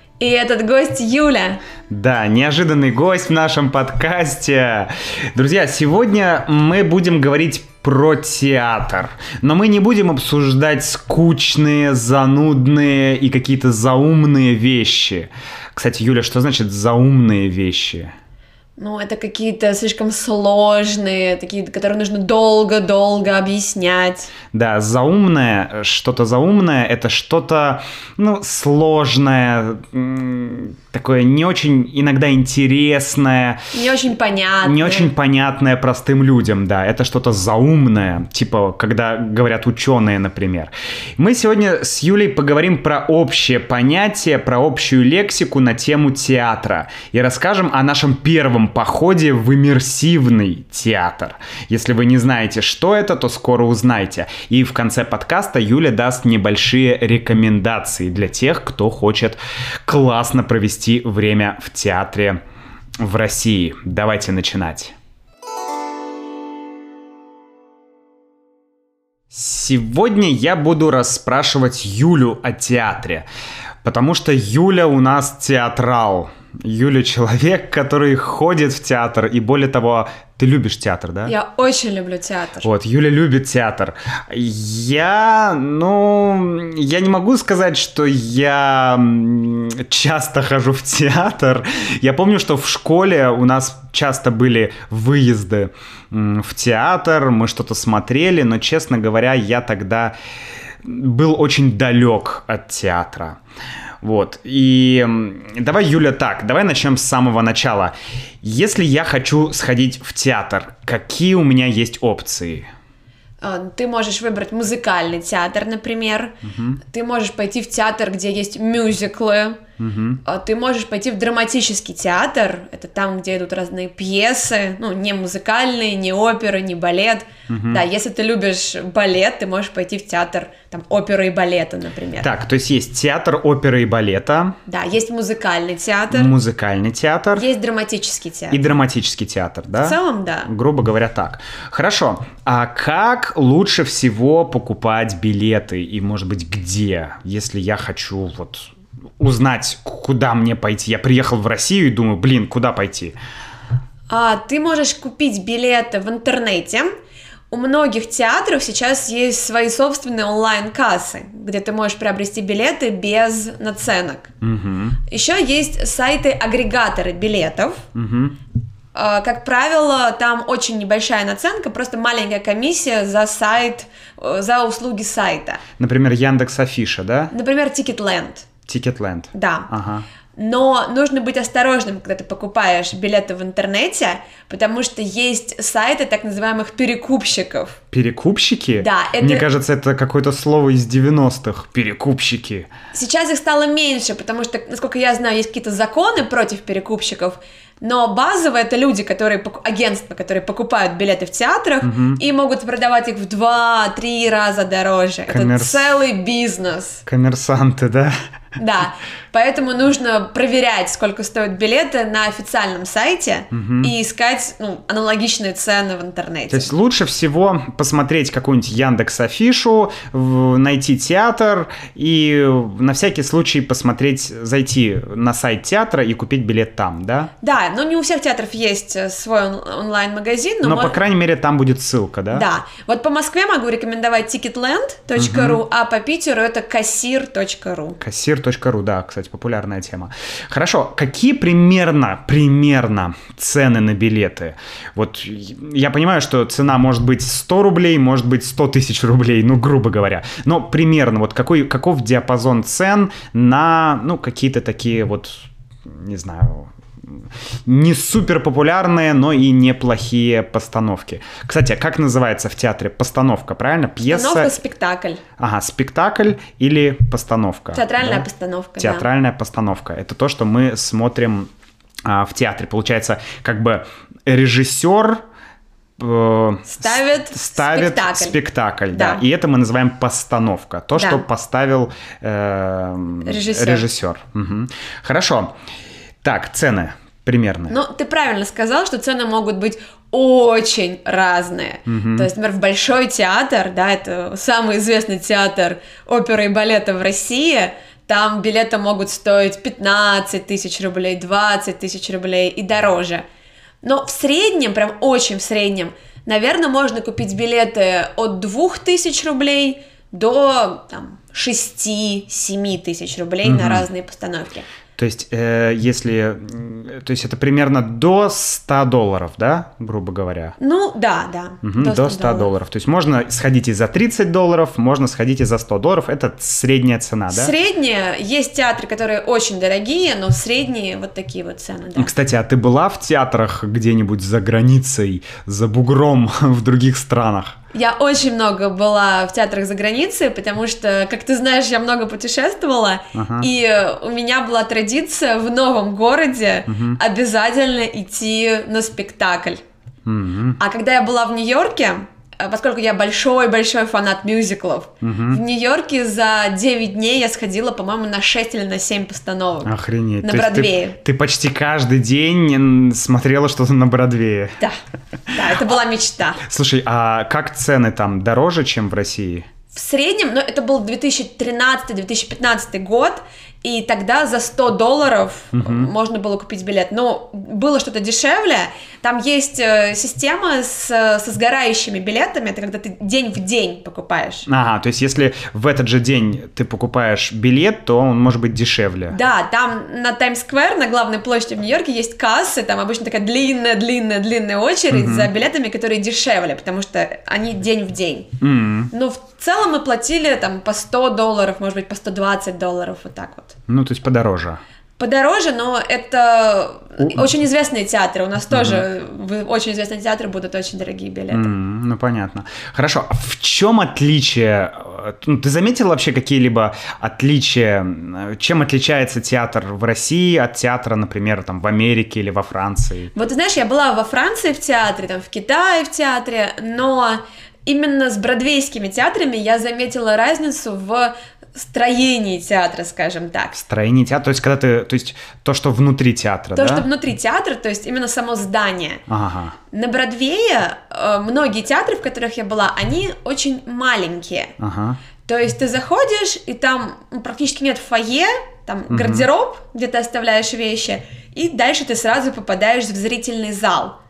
И этот гость Юля. Да, неожиданный гость в нашем подкасте. Друзья, сегодня мы будем говорить про театр. Но мы не будем обсуждать скучные, занудные и какие-то заумные вещи. Кстати, Юля, что значит заумные вещи? Ну, это какие-то слишком сложные, такие, которые нужно долго-долго объяснять. Да, заумное, что-то заумное, это что-то, ну, сложное, такое не очень иногда интересное. Не очень понятное. Не очень понятное простым людям, да. Это что-то заумное, типа, когда говорят ученые, например. Мы сегодня с Юлей поговорим про общее понятие, про общую лексику на тему театра. И расскажем о нашем первом походе в иммерсивный театр. Если вы не знаете, что это, то скоро узнаете. И в конце подкаста Юля даст небольшие рекомендации для тех, кто хочет классно провести время в театре в России. Давайте начинать. Сегодня я буду расспрашивать Юлю о театре, потому что Юля у нас театрал. Юля человек, который ходит в театр, и более того, ты любишь театр, да? Я очень люблю театр. Вот, Юля любит театр. Я, ну, я не могу сказать, что я часто хожу в театр. Я помню, что в школе у нас часто были выезды в театр, мы что-то смотрели, но, честно говоря, я тогда был очень далек от театра. Вот. И давай, Юля, так, давай начнем с самого начала. Если я хочу сходить в театр, какие у меня есть опции? А, ты можешь выбрать музыкальный театр, например. Угу. Ты можешь пойти в театр, где есть мюзиклы. Угу. Ты можешь пойти в драматический театр, это там, где идут разные пьесы, ну, не музыкальные, не оперы, не балет. Угу. Да, если ты любишь балет, ты можешь пойти в театр, там, оперы и балета, например. Так, то есть есть театр оперы и балета. Да, есть музыкальный театр. Музыкальный театр. Есть драматический театр. И драматический театр, да? В целом, да. Грубо говоря, так. Хорошо. А как лучше всего покупать билеты и, может быть, где, если я хочу вот узнать, куда мне пойти. Я приехал в Россию и думаю, блин, куда пойти? А, ты можешь купить билеты в интернете. У многих театров сейчас есть свои собственные онлайн-кассы, где ты можешь приобрести билеты без наценок. Угу. Еще есть сайты-агрегаторы билетов. Угу. Как правило, там очень небольшая наценка, просто маленькая комиссия за сайт, э, за услуги сайта. Например, Яндекс Афиша, да? Например, Ticketland. Ticketland. Да. Ага. Но нужно быть осторожным, когда ты покупаешь билеты в интернете, потому что есть сайты так называемых перекупщиков. Перекупщики? Да. Это... Мне кажется, это какое-то слово из 90-х. Перекупщики. Сейчас их стало меньше, потому что, насколько я знаю, есть какие-то законы против перекупщиков, но базово это люди, которые агентства, которые покупают билеты в театрах угу. и могут продавать их в два-три раза дороже. Коммерс... Это целый бизнес. Коммерсанты, да? Да, поэтому нужно проверять, сколько стоят билеты на официальном сайте угу. и искать ну, аналогичные цены в интернете. То есть лучше всего посмотреть какую-нибудь Яндекс Афишу, найти театр и на всякий случай посмотреть, зайти на сайт театра и купить билет там, да? Да, но не у всех театров есть свой он- онлайн-магазин. Но, но мой... по крайней мере там будет ссылка, да? Да. Вот по Москве могу рекомендовать ticketland.ru, угу. а по Питеру это кассир.ру. Кассир.ру, да, кстати, популярная тема. Хорошо, какие примерно, примерно цены на билеты? Вот я понимаю, что цена может быть 100 рублей, может быть 100 тысяч рублей, ну, грубо говоря. Но примерно вот какой, каков диапазон цен на, ну, какие-то такие вот, не знаю, не супер популярные, но и неплохие постановки. Кстати, а как называется в театре постановка, правильно? Пьеса? Постановка, спектакль. Ага, спектакль или постановка. Театральная да? постановка, Театральная да. постановка. Это то, что мы смотрим а, в театре. Получается, как бы режиссер э, ставит, ставит спектакль, спектакль да. да. И это мы называем постановка. То, да. что поставил э, режиссер. режиссер. Угу. Хорошо. Так, цены примерно. Ну, ты правильно сказал, что цены могут быть очень разные. То есть, например, в Большой театр, да, это самый известный театр оперы и балета в России, там билеты могут стоить 15 тысяч рублей, 20 тысяч рублей и дороже. Но в среднем, прям очень в среднем, наверное, можно купить билеты от 2000 рублей до там, 6-7 тысяч рублей угу. на разные постановки. То есть, э, если... То есть, это примерно до 100 долларов, да, грубо говоря? Ну, да, да. Угу, до 100, до 100 долларов. долларов. То есть, можно сходить и за 30 долларов, можно сходить и за 100 долларов. Это средняя цена, да? Средняя. Есть театры, которые очень дорогие, но средние вот такие вот цены, да. Кстати, а ты была в театрах где-нибудь за границей, за бугром в других странах? Я очень много была в театрах за границей, потому что, как ты знаешь, я много путешествовала, ага. и у меня была традиция в новом городе угу. обязательно идти на спектакль. Угу. А когда я была в Нью-Йорке, Э, поскольку я большой-большой фанат мюзиклов, угу. в Нью-Йорке за 9 дней я сходила, по-моему, на 6 или на 7 постановок. Охренеть. На То Бродвее. Ты, ты почти каждый день смотрела что-то на Бродвее. Да, да, это была мечта. Слушай, а как цены там дороже, чем в России? В среднем, ну, это был 2013-2015 год, и тогда за 100 долларов угу. можно было купить билет. Но было что-то дешевле. Там есть э, система с, со сгорающими билетами. Это когда ты день в день покупаешь. Ага, то есть если в этот же день ты покупаешь билет, то он может быть дешевле. Да, там на Таймс-сквер, на главной площади в Нью-Йорке есть кассы. Там обычно такая длинная-длинная-длинная очередь угу. за билетами, которые дешевле, потому что они день в день. Угу. Но в целом мы платили там по 100 долларов, может быть, по 120 долларов, вот так вот. Ну, то есть подороже. Подороже, но это очень известные театры. У нас тоже угу. очень известные театры будут очень дорогие билеты. Mm, ну, понятно. Хорошо. А в чем отличие? Ну, ты заметил вообще какие-либо отличия? Чем отличается театр в России от театра, например, там в Америке или во Франции? Вот ты знаешь, я была во Франции в театре, там в Китае в театре, но именно с бродвейскими театрами я заметила разницу в строении театра, скажем так. Строение театра, то есть когда ты, то есть то, что внутри театра, то, да? что внутри театра, то есть именно само здание. Ага. На Бродвее э, многие театры, в которых я была, они очень маленькие. Ага. То есть ты заходишь, и там ну, практически нет фойе, там угу. гардероб, где ты оставляешь вещи, и дальше ты сразу попадаешь в зрительный зал.